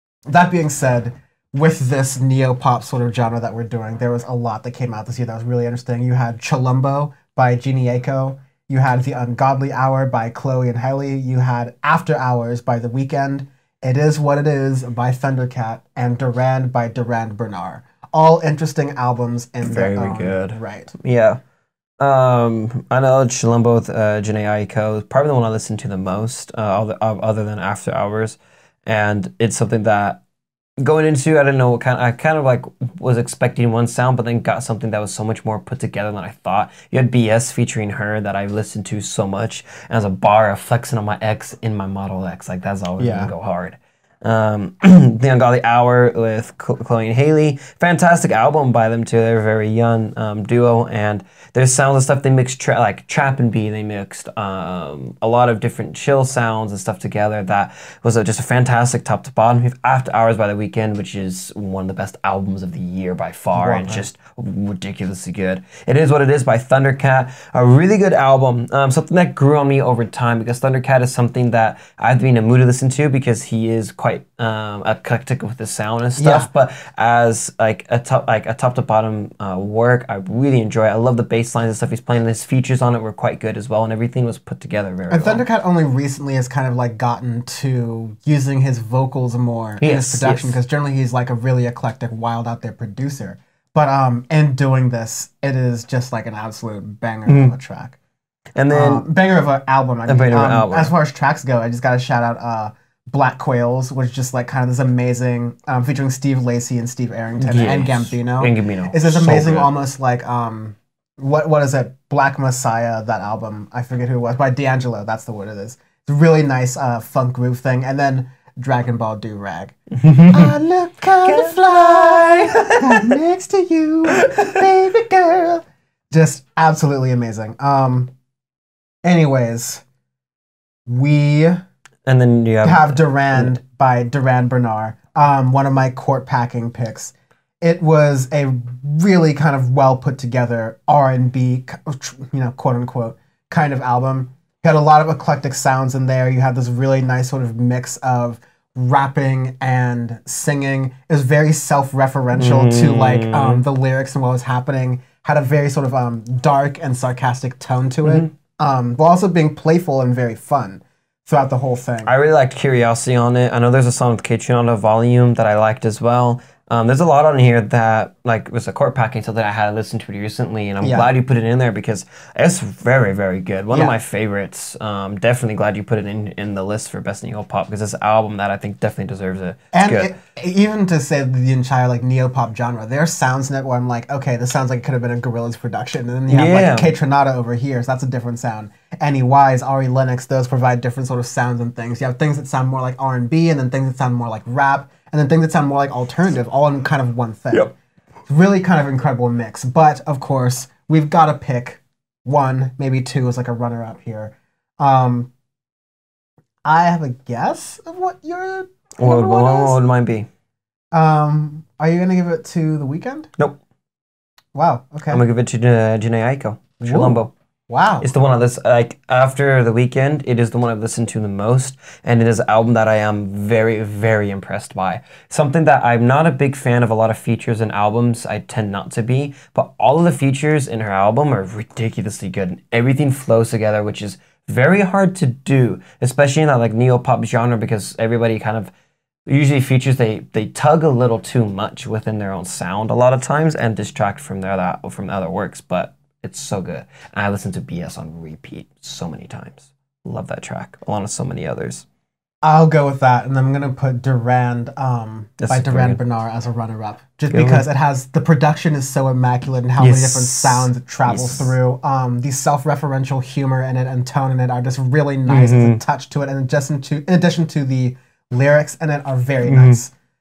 that being said, with this neo pop sort of genre that we're doing, there was a lot that came out this year that was really interesting. You had Chilombo by Jhené Aiko. You had The Ungodly Hour by Chloe and Halle. You had After Hours by The Weeknd. It Is What It Is by Thundercat and Durand by Durand Bernarr. All interesting albums in their Very own good. Right. Yeah. Um, I know Chilombo with uh, Jhené Aiko is probably the one I listen to the most, uh, other, uh, other than After Hours, and it's something that going into I don't know what kind. I kind of like was expecting one sound, but then got something that was so much more put together than I thought. You had BS featuring H.E.R. that I've listened to so much, and as a bar of flexing on my ex in my Model X, like that's always Yeah. gonna go hard. Um, the Ungodly Hour with Chloe and Halle, fantastic album by them too. They're a very young um, duo, and there's sounds and stuff they mixed tra- like trap and B. They mixed um, a lot of different chill sounds and stuff together. That was a, just a fantastic top to bottom. We have After Hours by the Weeknd, which is one of the best albums of the year by far, and just ridiculously good. It is what it is by Thundercat, a really good album. Um, something that grew on me over time because Thundercat is something that I've been in a mood to listen to because he is quite um, eclectic with the sound and stuff. Yeah. But as like a top like a top to bottom uh, work, I really enjoy. it. I love the bass lines and stuff he's playing. His features on it were quite good as well, and everything was put together very And well. Thundercat only recently has kind of like gotten to using his vocals more in Yes, his production yes. because generally he's like a really eclectic, wild out there producer. But um, in doing this, it is just like an absolute banger of a track. and then Um, banger of an album. I mean. banger of an Um, album. As far as tracks go, I just got to shout out uh, Black Qualls, which is just like kind of this amazing, um, featuring Steve Lacy and Steve Arrington and Yes. Gambino. and Gambino. It's this amazing, good. almost like um, what what is it? Black Messiah. That album, I forget who it was by D'Angelo. That's the word it is. It's a really nice uh, funk groove thing, and then Dragonball Durag. I look kind of fly next to you, baby girl. Just absolutely amazing. Um. Anyways, we And then you have, have Durand by Durand Bernarr, um, one of my court packing picks. It was a really kind of well put together R and B, you know, quote unquote, kind of album. You had a lot of eclectic sounds in there. You had this really nice sort of mix of rapping and singing. It was very self-referential to like um, the lyrics and what was happening. Had a very sort of um, dark and sarcastic tone to it, um, while also being playful and very fun throughout the whole thing. I really liked Curiosity on it. I know there's a song with Kitchenada Volume that I liked as well. Um, there's a lot on here that like was a court packing so that I had listened to recently, and I'm Yeah. glad you put it in there because it's very very good. One Yeah. of my favorites. Um, definitely glad you put it in in the list for best neo pop because this album that I think definitely deserves it. It's And it, even to say the entire like neo pop genre, there are sounds in it where I'm like, okay, this sounds like it could have been a Gorillaz production, and then you have Yeah. like Kaytranada over here, so that's a different sound. Annie Wise, Ari Lennox, those provide different sort of sounds and things. You have things that sound more like R and B, and then things that sound more like rap, and then things that sound more like alternative, all in kind of one thing. Yep. It's really kind of incredible mix. But of course, we've got to pick one, maybe two as like a runner up here. Um, I have a guess of what your what, number what, one is. what would mine be? Um, are you gonna give it to the Weeknd? Nope. Wow. Okay. I'm gonna give it to uh, Jhené Aiko. Chilombo. Wow. It's the one I listen like after the Weeknd. It is the one I've listened to the most, and it is an album that I am very, very impressed by. Something that I'm not a big fan of a lot of features in albums. I tend not to be, but all of the features in her album are ridiculously good, and everything flows together, which is very hard to do, especially in that like neo pop genre, because everybody kind of usually features they they tug a little too much within their own sound a lot of times and distract from their that from the other works but it's so good and i listen to bs on repeat so many times love that track along with so many others I'll go with that, and I'm gonna put Durand um, by Durand. Bernarr as a runner-up, just Good because it has the production is so immaculate and how many different sounds it travels Yes. through. Um, the self-referential humor in it and tone in it are just really nice. Mm-hmm. There's a touch to it, and just into in addition to the lyrics in it are very Mm-hmm. nice.